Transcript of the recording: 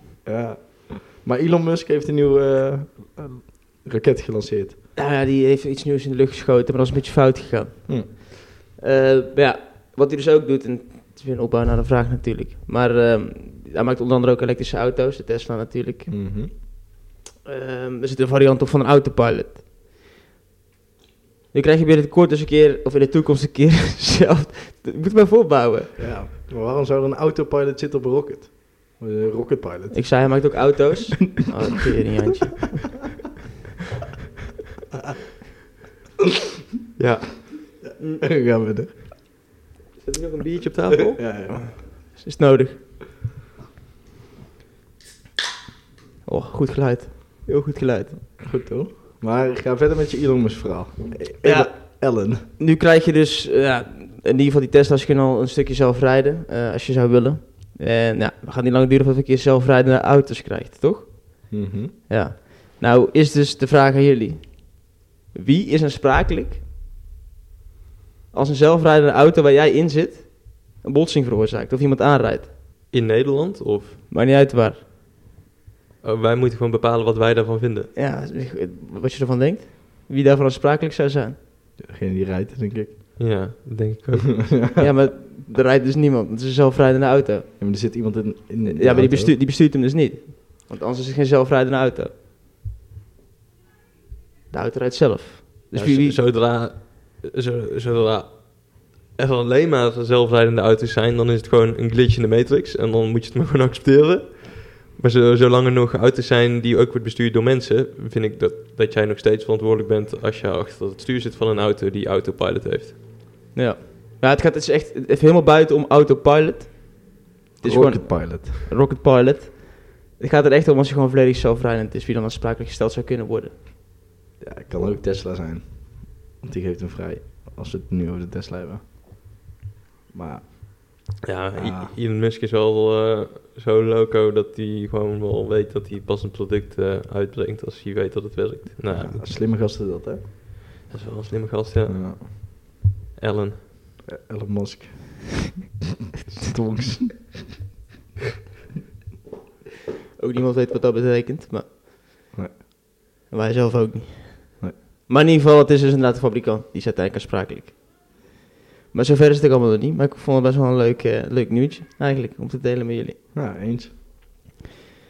Ja. Maar Elon Musk heeft een nieuwe eh, eh, raket gelanceerd. nou ja, die heeft iets nieuws in de lucht geschoten, maar dat is een beetje fout gegaan. Hm. Eh, maar ja, wat hij dus ook doet, en het is weer een opbouw naar de vraag natuurlijk. Maar ehm, hij maakt onder andere ook elektrische auto's, de Tesla natuurlijk. Ehm, er zit een variant op van een autopilot. Nu krijg je binnenkort dus een keer, of in de toekomst een keer zelf. Ik moet mij voorbouwen. Ja, maar waarom zou er een autopilot zitten op een rocket? Een rocketpilot. Ik zei, hij maakt ook auto's. Oh, tering, Jantje. Ja. Mm. Gaan we er. Zet er nog een biertje op tafel? Ja, ja. Is het nodig? Oh, goed geluid. Heel goed geluid. Goed hoor. Maar ga verder met je Elon Musk verhaal. Ja. Ellen. Nu krijg je dus, eh, ja, in ieder geval die Tesla's kunnen al een stukje zelf rijden, eh, als je zou willen. En ja, het gaat niet lang duren voordat we een keer zelfrijdende auto's krijgt, toch? Mhm. Ja. Nou is dus de vraag aan jullie. Wie is aansprakelijk als een zelfrijdende auto waar jij in zit een botsing veroorzaakt of iemand aanrijdt? In Nederland? Of Maakt niet uit waar. oh, wij moeten gewoon bepalen wat wij daarvan vinden. Ja, wat je ervan denkt. Wie daarvoor aansprakelijk zou zijn. Degene die rijdt, denk ik. Ja, dat denk ik ook. ja, maar er rijdt dus niemand. Het is een zelfrijdende auto. Ja, maar er zit iemand in. in de Ja, maar die auto. bestuurt, die bestuurt hem dus niet. Want anders is het geen zelfrijdende auto. De auto rijdt zelf. Dus Ja, wie, z- wie, Zodra, zo- zodra er alleen maar zelfrijdende auto's zijn, dan is het gewoon een glitch in de matrix. En dan moet je het maar gewoon accepteren. Maar zo, zolang er nog auto's zijn die ook wordt bestuurd door mensen, vind ik dat, dat jij nog steeds verantwoordelijk bent als je achter het stuur zit van een auto die autopilot heeft. Ja. Maar het gaat het is echt het is helemaal buiten om autopilot. Het is gewoon Rocket Pilot. rocket pilot. Het gaat er echt om als je gewoon volledig zelfrijdend is, wie dan aansprakelijk gesteld zou kunnen worden. Ja, het kan ook Tesla zijn. Want die geeft hem vrij. Als we het nu over de Tesla hebben. Maar Ja, I- Ja. Elon Musk is wel eh, zo loco dat hij gewoon wel weet dat hij pas een product eh, uitbrengt als hij weet dat het werkt. Nou, ja, slimme gasten dat, hè? dat is wel een slimme gast, ja. Ja. Ellen. Elon Musk. Stonks. Ook niemand weet wat dat betekent, maar... Nee. En Wij zelf ook niet. Nee. Maar in ieder geval, het is dus inderdaad de fabrikant. Die is uiteindelijk aansprakelijk. Maar zover is het ook allemaal nog niet. Maar ik vond het best wel een leuk, eh, leuk nieuwtje, eigenlijk, om te delen met jullie. Ja, eens.